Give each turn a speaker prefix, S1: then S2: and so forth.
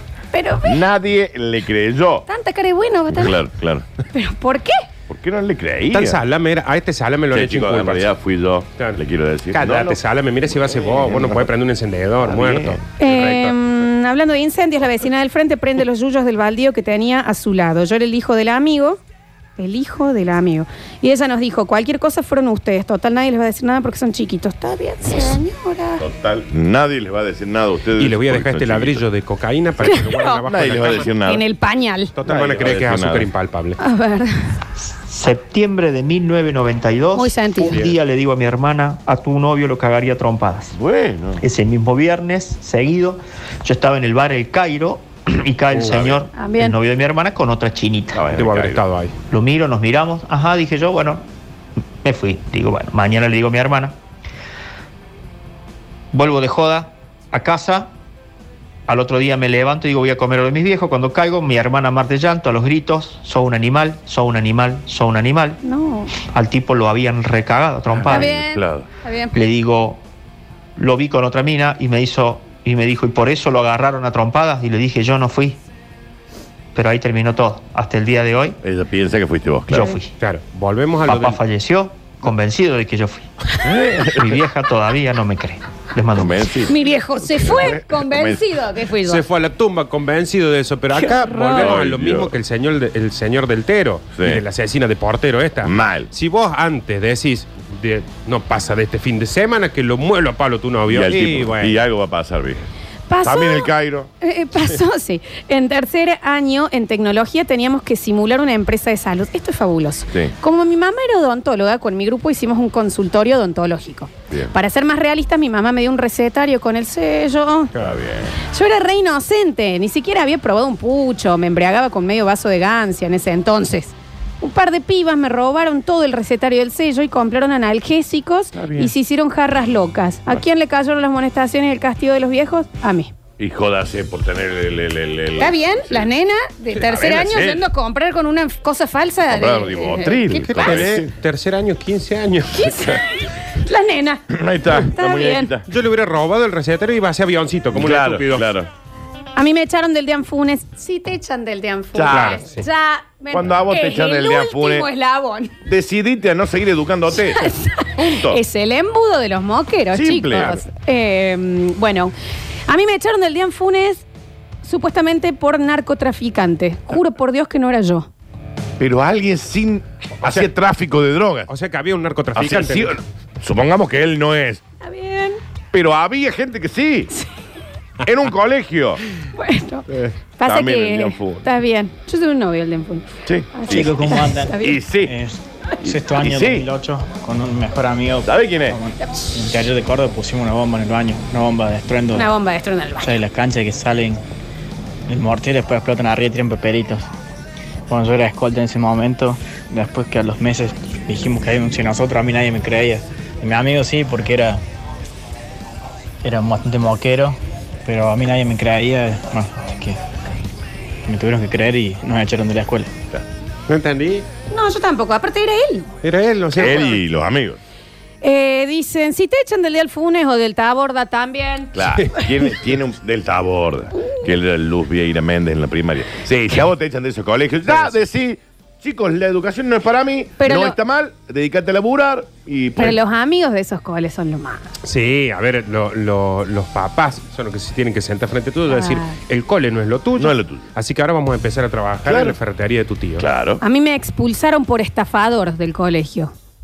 S1: Pero ve,
S2: Nadie le creyó.
S1: tanta cara de bueno, bastante.
S2: Claro, claro.
S1: ¿Pero por qué?
S2: ¿Por qué no le creía?
S3: Tal salame, era- a este salame lo
S2: Che,
S3: han hecho
S2: chicos, en
S3: inculpar.
S2: realidad fui yo,
S3: Claro.
S2: le quiero decir.
S3: Cállate,
S2: No, no.
S3: salame, mira si va a ser vos, vos no podés prender un encendedor,
S2: Está
S3: muerto.
S2: bien.
S3: Correcto.
S1: Eh, hablando de incendios, la vecina del frente prende los yuyos del baldío que tenía a su lado. Yo era el hijo del amigo. El hijo del amigo. Y ella nos dijo, cualquier cosa fueron ustedes. Total, nadie les va a decir nada porque son chiquitos. Está bien, señora.
S2: Total, nadie les va a decir nada a ustedes.
S3: Y les voy a
S2: porque
S3: dejar
S2: son
S3: este ladrillo
S2: chiquitos.
S3: de cocaína para que lo guarden abajo.
S2: Nadie
S3: de
S2: les
S3: la
S2: va a
S3: cama.
S2: decir nada.
S1: En el pañal.
S3: Total, van a
S2: Nadie
S3: creer
S2: va a
S3: que es
S2: decir
S3: azúcar
S2: nada.
S3: impalpable.
S1: A ver,
S4: Septiembre de 1992.
S1: Muy sentido.
S4: Un día le digo a mi hermana, a tu novio lo cagaría a trompadas.
S2: Bueno.
S4: Ese mismo viernes, seguido, yo estaba en el bar El Cairo y cae el
S3: Uh,
S4: señor,
S1: También.
S4: el novio de mi hermana, con otra chinita.
S2: Ah,
S3: Debo haber
S2: Cairo.
S3: estado ahí.
S4: Lo miro, nos miramos. Ajá, dije yo, bueno, me fui. Digo, bueno, mañana le digo a mi hermana. Vuelvo de joda a casa. Al otro día me levanto y digo, voy a comer a lo de mis viejos. Cuando caigo, mi hermana mar de llanto, a los gritos, soy un animal, soy un animal, soy un animal.
S1: no.
S4: Al tipo lo habían recagado,
S1: Está
S4: trompado.
S1: bien.
S2: claro.
S1: Está bien.
S4: Le digo, lo vi con otra mina y me hizo, y me dijo, y por eso lo agarraron a trompadas. Y le dije, yo no fui. Pero ahí terminó todo. Hasta el día de hoy,
S2: Ella piensa que fuiste vos, claro.
S4: yo fui.
S3: Claro, volvemos a lo
S4: Papá
S3: del-
S4: falleció convencido de que yo fui. Mi vieja todavía no me cree. Les mando un beso.
S2: Convencí.
S1: Mi viejo se fue convencido que fui yo.
S3: Se fue a la tumba convencido de eso, pero
S1: Qué
S3: acá
S1: horror.
S3: volvemos a lo
S2: Ay,
S3: mismo
S2: Dios.
S3: que el señor, de- el señor del Tero,
S2: Sí.
S3: y de la asesina de portero esta.
S2: Mal.
S3: Si vos antes decís, de- no pasa de este fin de semana, que lo muelo a Pablo tu
S2: Y,
S3: novio.
S2: al tipo-
S3: bueno.
S2: y algo va a pasar, viejo.
S1: Pasó.
S2: También el Cairo.
S1: Eh, eh, pasó, sí. En tercer año en tecnología teníamos que simular una empresa de salud. Esto es fabuloso.
S2: Sí.
S1: Como mi mamá era odontóloga, con mi grupo hicimos un consultorio odontológico.
S2: Bien.
S1: Para ser más realistas, mi mamá me dio un recetario con el sello.
S2: Está bien.
S1: Yo era re inocente, ni siquiera había probado un pucho, me embriagaba con medio vaso de gancia en ese entonces. Un par de pibas me robaron todo el recetario del sello y compraron analgésicos
S2: Está bien.
S1: y se hicieron jarras locas. ¿A quién le cayeron las molestaciones y el castigo de los viejos? A mí.
S2: Y jódase por tener el. el- el- el-
S1: Está bien,
S2: Sí.
S1: las nenas de
S2: Sí,
S1: tercer
S2: a ver,
S1: año
S2: sí.
S1: yendo a comprar con una cosa falsa.
S2: Comprar
S1: de, eh,
S2: ribotril.
S1: ¿Qué
S3: ¿Qué
S1: pasa?
S3: tenés? Tercer año, 15 años.
S1: Las nenas.
S2: Ahí está,
S1: Está
S2: la
S1: bien.
S2: muñequita.
S3: Yo le hubiera robado el recetario y iba a ser avioncito, como un
S2: claro,
S3: estúpido.
S2: claro.
S1: A mí me echaron del Dean Funes. Sí, te echan del Dean Funes.
S2: Claro,
S3: sí.
S1: Ya. me-
S2: Cuando a vos te
S1: es
S2: echan del
S1: el
S2: Dean
S1: último
S2: Funes.
S1: eslabón.
S2: Decidiste a no seguir educándote. Punto.
S1: Es el embudo de los moqueros,
S2: Simple.
S1: chicos. Eh, bueno, a mí me echaron del Dean Funes supuestamente por narcotraficante. Juro por Dios que no era yo.
S2: Pero alguien sin. hacía tráfico de drogas.
S3: O sea que había un
S2: Hacía-
S3: narcotraficante.
S2: Ah, sí, supongamos que él no es.
S1: Está bien.
S2: Pero había gente que sí. En un colegio.
S1: Bueno.
S2: Eh,
S1: Pasa
S2: también
S1: que.
S2: el León Funes.
S1: Está bien. Yo soy un novio del Dean Funes.
S2: Sí.
S5: Chicos, ¿cómo andan?
S1: Está bien.
S2: Y sí.
S5: Eh, sexto
S2: Y
S5: año
S2: sí.
S5: 2008, con un mejor amigo.
S2: ¿Sabe quién es?
S5: En el taller de Córdoba pusimos una bomba en el baño, una bomba de estruendo.
S1: Una bomba de estruendo al
S5: O
S1: baño.
S5: sea, de las canchas que salen el mortero y después explotan arriba y tiran papelitos. Bueno, yo era escolta en ese momento. Después que a los meses dijimos que había un si nosotros, a mí nadie me creía. Y mi amigo sí, porque era, era bastante moquero, pero a mí nadie me creía. Bueno, así que me tuvieron que creer y nos echaron de la escuela.
S3: ¿No entendí?
S1: No, yo tampoco. Aparte era él.
S3: Era él, o sea.
S2: Él y los amigos.
S1: Eh, dicen, si te echan del Dean Funes o del Taborda también.
S2: Claro. Tiene, tiene un delta borda. Que él era Luz Vieira Méndez en la primaria. Sí, si a vos te echan de esos colegios, ya decís, chicos, la educación no es para mí,
S1: Pero
S2: no
S1: lo-
S2: está mal, dedícate a laburar y
S1: Pero
S2: pues,
S1: los amigos de esos coles son lo más.
S3: Sí, a ver, lo- lo- los papás son los que se tienen que sentar frente a tuyo y decir,
S1: Claro.
S3: el cole no es lo tuyo.
S2: No es lo tuyo.
S3: Así que ahora vamos a empezar a trabajar
S2: Claro.
S3: en la ferretería de tu tío.
S2: Claro.
S1: A mí me expulsaron por estafador del colegio.